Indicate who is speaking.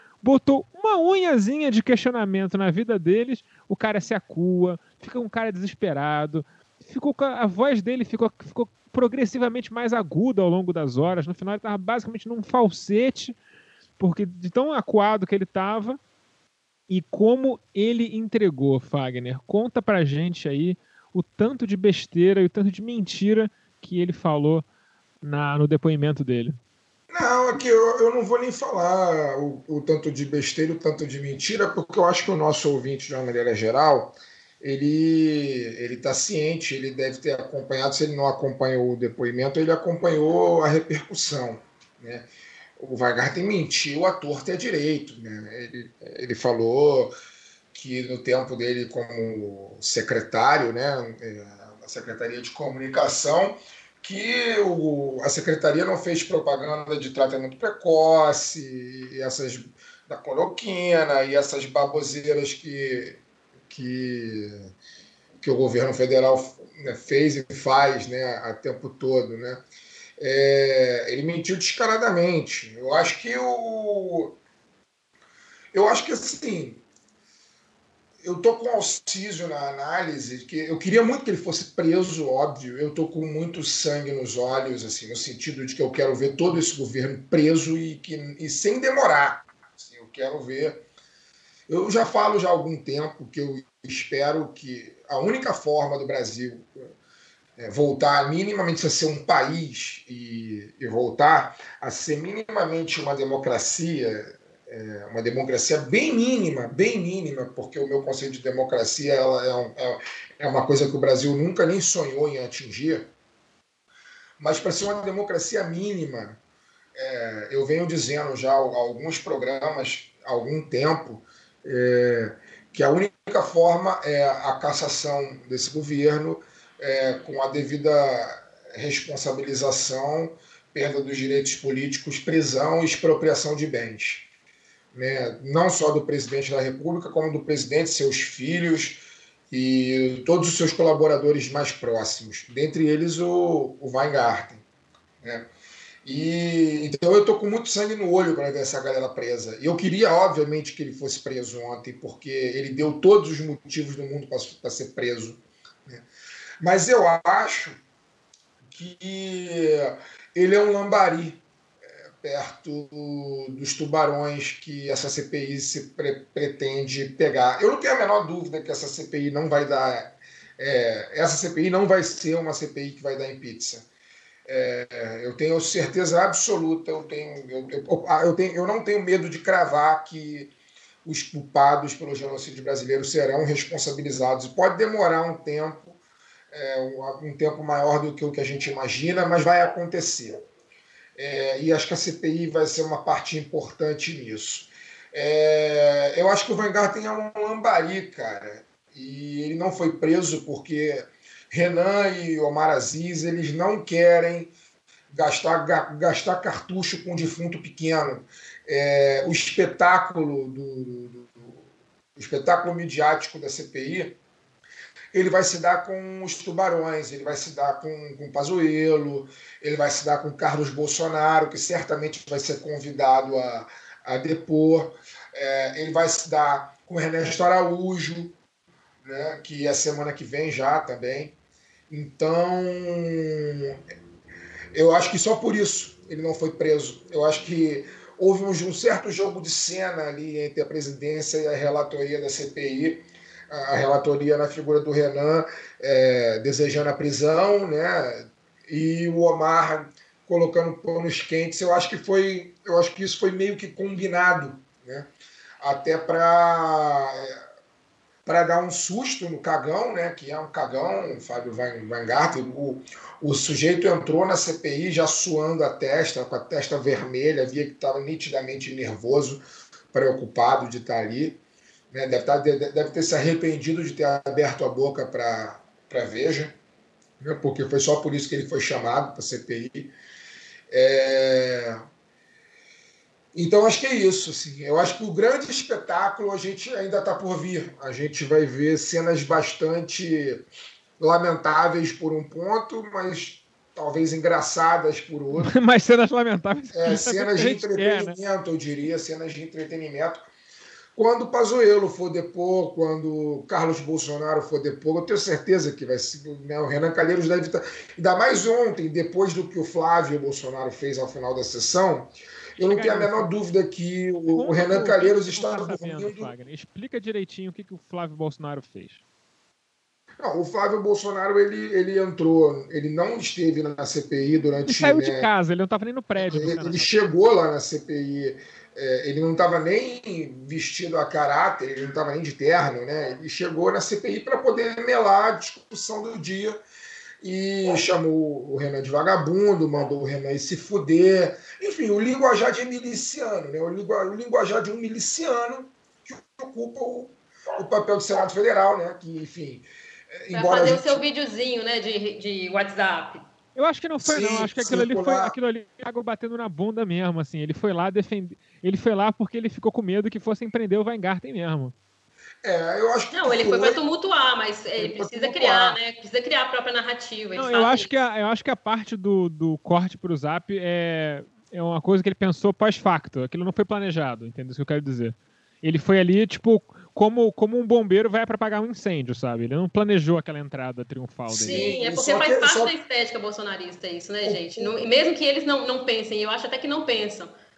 Speaker 1: Botou uma unhazinha de questionamento na vida deles, o cara se acua, fica um cara desesperado, ficou a voz dele ficou, ficou progressivamente mais aguda ao longo das horas. No final ele estava basicamente num falsete, porque de tão acuado que ele estava. E como ele entregou, Fagner? Conta pra gente aí o tanto de besteira e o tanto de mentira que ele falou na, no depoimento dele.
Speaker 2: Não, aqui eu, eu não vou nem falar o, o, tanto de besteira, o tanto de mentira, porque eu acho que o nosso ouvinte, de uma maneira geral, ele ele está ciente, ele deve ter acompanhado, se ele não acompanhou o depoimento, ele acompanhou a repercussão. Né? O Weingarten mentiu à torta e à direito. Né? Ele, ele falou que no tempo dele como secretário, né, é, da Secretaria de Comunicação, que o, a secretaria não fez propaganda de tratamento precoce, essas da cloroquina e essas baboseiras que, que, que o governo federal né, fez e faz né, a tempo todo. Né? É, ele mentiu descaradamente. Eu acho que o. Eu acho que assim, eu tô com o Alcísio na análise, que eu queria muito que ele fosse preso, óbvio. Eu tô com muito sangue nos olhos, assim, no sentido de que eu quero ver todo esse governo preso e, que, e sem demorar. Assim, eu quero ver. Eu já falo já há algum tempo que eu espero que a única forma do Brasil é, voltar minimamente a ser um país e, e voltar a ser minimamente uma democracia é, uma democracia bem mínima, bem mínima, porque o meu conceito de democracia ela é, um, é, é uma coisa que o Brasil nunca nem sonhou em atingir. Mas para ser uma democracia mínima, é, eu venho dizendo já alguns programas, há algum tempo, é, que a única forma é a cassação desse governo é, com a devida responsabilização, perda dos direitos políticos, prisão e expropriação de bens né, não só do presidente da República, como do presidente, seus filhos e todos os seus colaboradores mais próximos, dentre eles o, o Weingarten. Né? E, então eu estou com muito sangue no olho para ver essa galera presa. E eu queria, obviamente, que ele fosse preso ontem, porque ele deu todos os motivos do mundo para ser preso. Né? Mas eu acho que ele é um lambari perto dos tubarões que essa CPI se pre pretende pegar. Eu não tenho a menor dúvida que essa CPI não vai dar. É, essa CPI não vai ser uma CPI que vai dar em pizza. É, eu tenho certeza absoluta, eu, tenho, eu, eu, eu, tenho, eu não tenho medo de cravar que os culpados pelo genocídio brasileiro serão responsabilizados. Pode demorar um tempo, é, um, um tempo maior do que o que a gente imagina, mas vai acontecer. É, e acho que a CPI vai ser uma parte importante nisso. É, eu acho que o Vanguard tem um lambari, cara. E ele não foi preso porque Renan e Omar Aziz eles não querem gastar, gastar cartucho com um defunto pequeno. É, o espetáculo do, do, do, o espetáculo midiático da CPI ele vai se dar com os tubarões, ele vai se dar com, com Pazuello, ele vai se dar com Carlos Bolsonaro, que certamente vai ser convidado a, a depor, é, ele vai se dar com Ernesto Araújo, né, que é semana que vem já também. Então, eu acho que só por isso ele não foi preso. Eu acho que houve um, um certo jogo de cena ali entre a presidência e a relatoria da CPI a relatoria na figura do Renan é, desejando a prisão, né? E o Omar colocando panos quentes. Eu acho que foi, eu acho que isso foi meio que combinado, né? Até para para dar um susto no cagão, né? Que é um cagão, o Fábio Weingarten. O, o sujeito entrou na CPI já suando a testa, com a testa vermelha, via que estava nitidamente nervoso, preocupado de estar ali. Né? Deve, tá, deve ter se arrependido de ter aberto a boca para a Veja, né? porque foi só por isso que ele foi chamado para a CPI. É... Então, acho que é isso. Assim. Eu acho que o grande espetáculo a gente ainda está por vir. A gente vai ver cenas bastante lamentáveis por um ponto, mas talvez engraçadas por outro.
Speaker 1: mas cenas lamentáveis.
Speaker 2: É, cenas de entretenimento, quer, né? eu diria, cenas de entretenimento. Quando Pazuello for depor, quando Carlos Bolsonaro for depor, eu tenho certeza que vai ser. Né, o Renan Calheiros deve estar. Ainda mais ontem, depois do que o Flávio Bolsonaro fez ao final da sessão, eu não tenho a menor dúvida que o, Renan Calheiros estava dormindo.
Speaker 1: Explica direitinho o que, que o Flávio Bolsonaro fez.
Speaker 2: Não, o Flávio Bolsonaro ele, ele entrou, ele não esteve na CPI durante. Ele
Speaker 1: saiu né, de casa, ele não estava nem no prédio.
Speaker 2: Ele, ele chegou lá na CPI, é, ele não estava nem vestido a caráter, ele não estava nem de terno, né? Ele chegou na CPI para poder melar a discussão do dia e chamou o Renan de vagabundo, mandou o Renan se fuder. Enfim, o linguajar de miliciano, né? o, linguajar de um miliciano que ocupa o, o papel do Senado Federal, né? Que, enfim,
Speaker 3: Vai fazer gente... o seu videozinho, né, de, de WhatsApp.
Speaker 1: Eu acho que não foi, sim, não. Acho que aquilo ali foi aquilo ali água batendo na bunda mesmo, assim. Ele foi lá defender. Ele foi lá porque ele ficou com medo que fossem prender o Weingarten mesmo.
Speaker 2: É, eu acho que.
Speaker 3: Não, ele foi para tumultuar, mas ele, ele precisa criar, né? Precisa criar a própria narrativa.
Speaker 1: Não, eu acho, que a, eu acho que a parte do, do corte pro zap é, é uma coisa que ele pensou pós-facto. Aquilo não foi planejado, entendeu? Isso que eu quero dizer. Ele foi ali, tipo, como, como um bombeiro vai para apagar um incêndio, sabe? Ele não planejou aquela entrada triunfal dele.
Speaker 3: Sim, é porque faz parte só... da estética bolsonarista isso, né, gente? Não, mesmo que eles não, não pensem, eu acho até que não pensam,